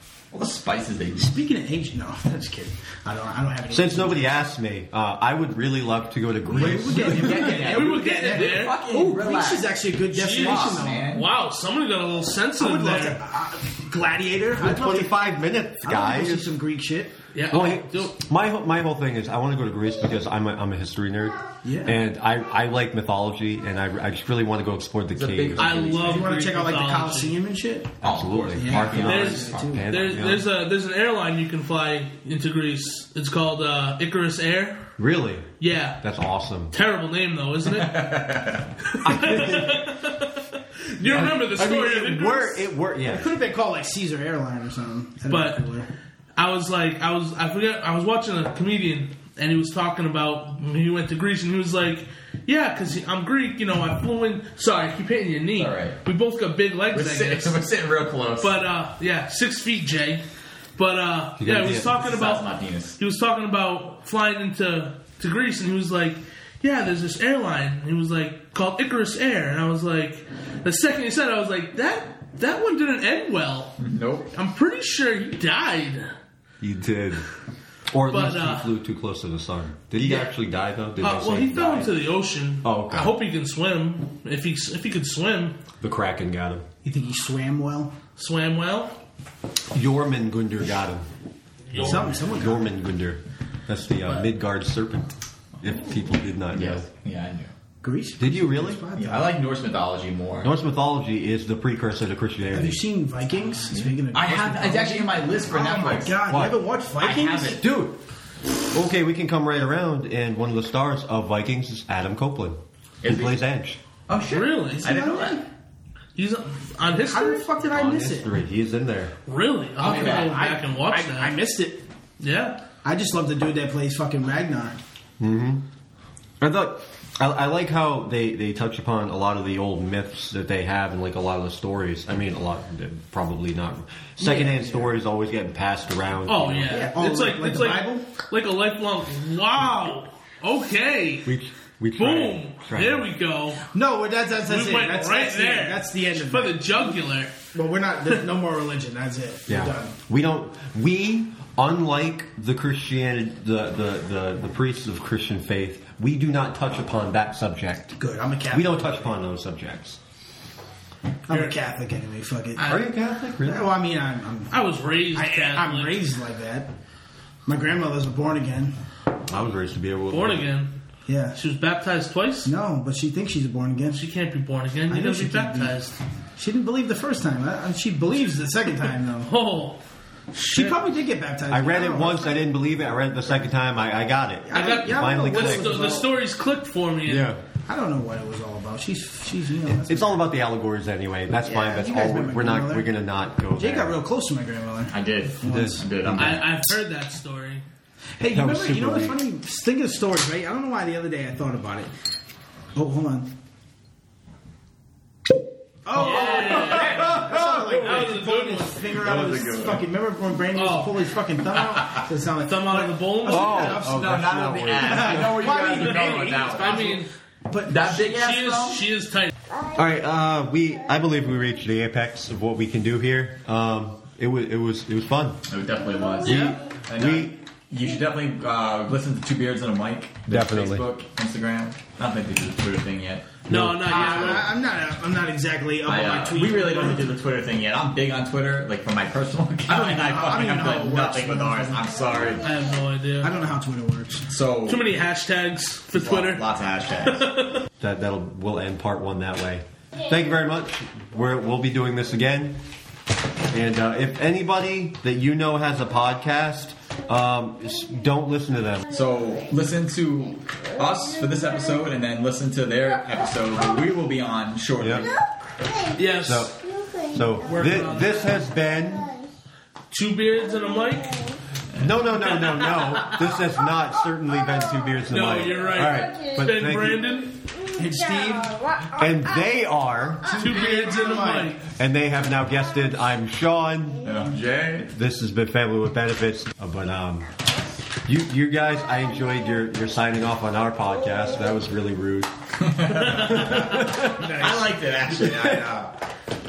all the spices they use. Speaking of Asian, no, I'm just kidding. I don't. I don't have any. Since nobody asked me, uh, I would really love to go to Greece. we're getting there. we were getting there. Fucking Ooh, relax. Greece is actually a good destination, Jeez, though. man. wow, somebody got a little I sensitive would love to. there. Uh, Gladiator. I'd love to. Twenty-five minutes, I'd love to see guys. some Greek shit. Yeah, Well, oh, he- dude, my whole- my whole thing is I want to go to Greece because I'm a, I'm a history nerd, Yeah. and I, I like mythology, and I, I just really want to go explore the a big- caves. I love. You want to check out like the Coliseum? Coliseum and shit? Absolutely, Yeah. Parthenon, There's- Parthenon, There's, yeah. there's a there's an airline you can fly into Greece. It's called uh, Icarus Air. really Yeah, that's awesome. Terrible name though, isn't it? you remember the I mean, story of it Icarus? were it were yeah. Could have been called like Caesar Airline or something. I don't But- know where. I was like, I was, I forget, I was watching a comedian and he was talking about when he went to Greece and he was like, yeah, because I'm Greek, you know, I flew in. Sorry, I keep hitting your knee. It's all right. We both got big legs, We're I sitting, guess. we're sitting real close. But uh, yeah, six feet, Jay. But uh, gotta yeah, he be was a- talking That's about my penis. he was talking about flying into to Greece, and he was like, "Yeah, there's this airline." He was like, "Called Icarus Air," and I was like, the second he said, it, I was like, "That that one didn't end well." Nope. I'm pretty sure he died. Uh, He did. Or at But, least uh, he flew too close to the sun. Did he yeah. actually die though? Did Uh, they well, say he fell died? into the ocean. Oh, okay. I hope he can swim. If he if he could swim, The Kraken got him. You think he swam well? swam well. Jormungandr got him. Something, someone got him. Jormungandr. That's the uh, Midgard serpent. If people did not know. Yes. Yeah, I knew. Greece. Did you really? Yeah, I like Norse mythology more. Norse mythology is the precursor to Have Christianity. you seen Vikings? Speaking of, I have. It's actually in my list for Oh my Netflix. god! Why? You haven't watched I Vikings? have it. Dude. Okay, we can come right around, and one of the stars of Vikings is Adam Copeland, Is who he? plays Edge. Oh shit! Really? I didn't know that. He's on How history. the fuck did I On miss it? history, he is in there. Really? I'll have to Okay. go back and watch I, that. I missed it. yeah. I just love the dude that plays fucking Ragnar. I thought I, I like how they they touch upon a lot of the old myths that they have and like a lot of the stories. I mean, a lot probably not secondhand stories always getting passed around. Oh you know. yeah. Yeah. Oh, it's like, like it's the like Bible? like a lifelong. Wow. Okay. we we tried it. Boom. Tried it. there we go. No, well, that's that's, that's we it. went That's, right that's the there. end. That's the end of for the it. jugular. Well, we're not. There's no more religion. That's it. We're Yeah, done. we don't. We unlike the Christianity, the, the the the priests of Christian faith, we do not touch upon that subject. Good. I'm a Catholic. We don't touch upon those subjects. I'm a Catholic anyway. Fuck it. I- Are you Catholic? Really? well, I mean, I'm I'm, I was raised I, Catholic. I'm raised like that. My grandmother's a born again. I was raised to be able born again. Yeah. She was baptized twice. No, but she thinks she's a born again. She, She can't be born again. I You know gotta she be can't be. baptized. she didn't believe the first time. I, I- she believes the second time though. Oh, She probably did get baptized. I read don't it know. once. I didn't believe it. I read it the second time. I, I got it. I got- don't- yeah, I Finally don't know what clicked. it the, was the about. stories clicked for me. I don't know what it was all about. She's she's you know. that's- It's all about the allegories anyway. That's Yeah, fine. That's you guys all. met We're, my we're not. grandmother. We're gonna not go Jay there. got real close to my grandmother. I did. Once. I did. I'm back. I, I've heard that story. Hey, you That was remember? You know super what's late. funny? Thinking of stories, right? I don't know why the other day I thought about it. Oh, hold on. Oh, that sounded Oh, like That was a good one. finger That out of was a his good one. fucking. Remember when Brandon used Oh. to pull his fucking thumb out? Does it sound like Thumb out of the bowl. Oh, oh, no, that's not on where the it is. ass. I know where you Why guys do you are going with hate that one. I mean, But that big she is ass she is tight. All right, uh, we. I believe we reached the apex of what we can do here. Um, it was. It was. It was fun. though. It definitely was. Yeah. And, We- uh, you should definitely uh, listen to Two Beards and a Mic. There's Definitely. Facebook, Instagram. I don't think they do the Twitter thing yet. No, not I, yet. I'm not. I'm not exactly up I, on my uh, tweets. we really don't do the Twitter thing yet. I'm big on Twitter, like for my personal account. I don't even and I know- I don't fucking have done even know how it works. nothing with ours. I'm sorry. I have no idea. I don't know how Twitter works. So Too many hashtags for Twitter. Lots of hashtags. That that'll we'll end part one that way. Thank you very much. We're, we'll be doing this again. And uh, if anybody that you know has a podcast, um, s- don't listen to them. so listen to us for this episode, and then listen to their episode. who We will be on shortly. Yeah. Yes. So so Working thi- on this has been Two beards and a mic. no no no no no. This has not certainly been two beers in No, life. you're right. All right, It's but been thank you. Brandon. And Steve, And they are, Two beards and a mic. and they have now guested. I'm Sean. Yeah. Jay. This has been Family with Benefits, uh, but um, you you guys, I enjoyed your your signing off on our podcast. That was really rude. I liked it actually. I, uh,